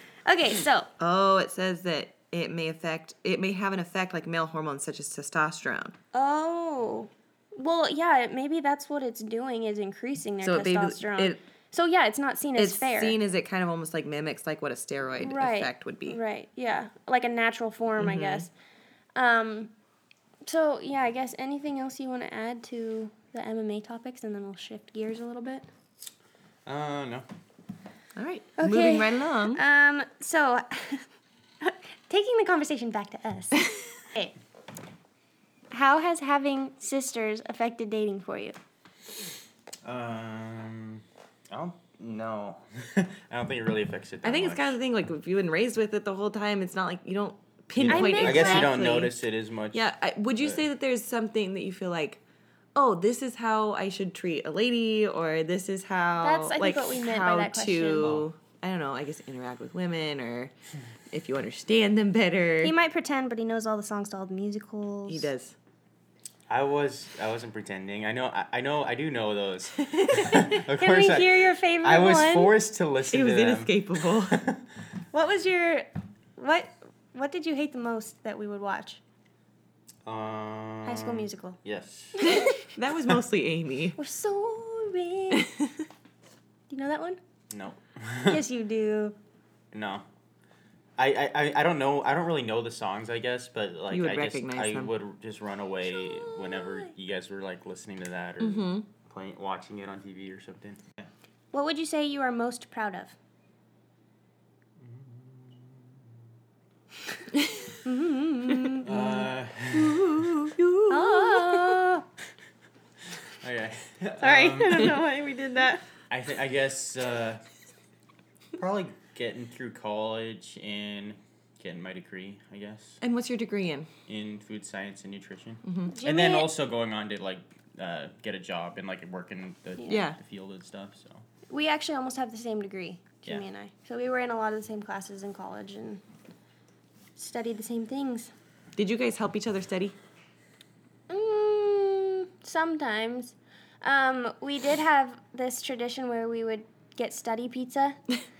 okay, so Oh, it says that it may affect it may have an effect like male hormones such as testosterone. Oh. Well, yeah, it- maybe that's what it's doing is increasing their So it may be- testosterone. it- so yeah, it's not seen It's, as fair. seen as it kind of almost like mimics like what a steroid Right, effect would be. right. Yeah. Like a natural form, I guess. Um so yeah, I guess anything else you want to add to the MMA topics and then we'll shift gears a little bit. Uh, no. All right. Okay. Moving right along. Um so taking the conversation back to us. Okay. How has having sisters affected dating for you? Um, I don't. No. I don't think it really affects it. I think it's kind of the thing like if you've been raised with it the whole time, it's not like you don't pinpoint meant, I guess you don't exactly. notice it as much. Yeah. I, would you But- say that there's something that you feel like, oh, this is how I should treat a lady, or this is how That's, I think, like what we meant by how that to question. I don't know. I guess interact with women, or if you understand them better. He might pretend, but he knows all the songs to all the musicals. He does. I was I wasn't pretending. I know I, I know I do know those. of Can we I, hear your favorite I was one? forced to listen It was to them. inescapable. What was your what what did you hate the most that we would watch? Um, High School Musical. Yes. that was mostly Amy. We're sorry. Do you know that one? No. yes, you do. No. I, I, I- I don't know I don't really know the songs I guess but like You would I recognize just I them. would just run away whenever you guys were like listening to that or Mm-hmm. playing watching it on TV or something. Yeah. What would you say you are most proud of? Uh, Oh, Uh, okay. sorry, Um, I don't know why we did that. I th- I guess uh, probably getting through college and getting my degree, I guess, And what's your degree in? in in food science and nutrition, Mm-hmm. Jimmy, and then also going on to like uh, get a job and like work in the, Yeah. the field and stuff. So we actually almost have the same degree, Jimmy Yeah. and I. So we were in a lot of the same classes in college and studied the same things. Did you guys help each other study? Mm, sometimes. Um, we did have this tradition where we would get study pizza.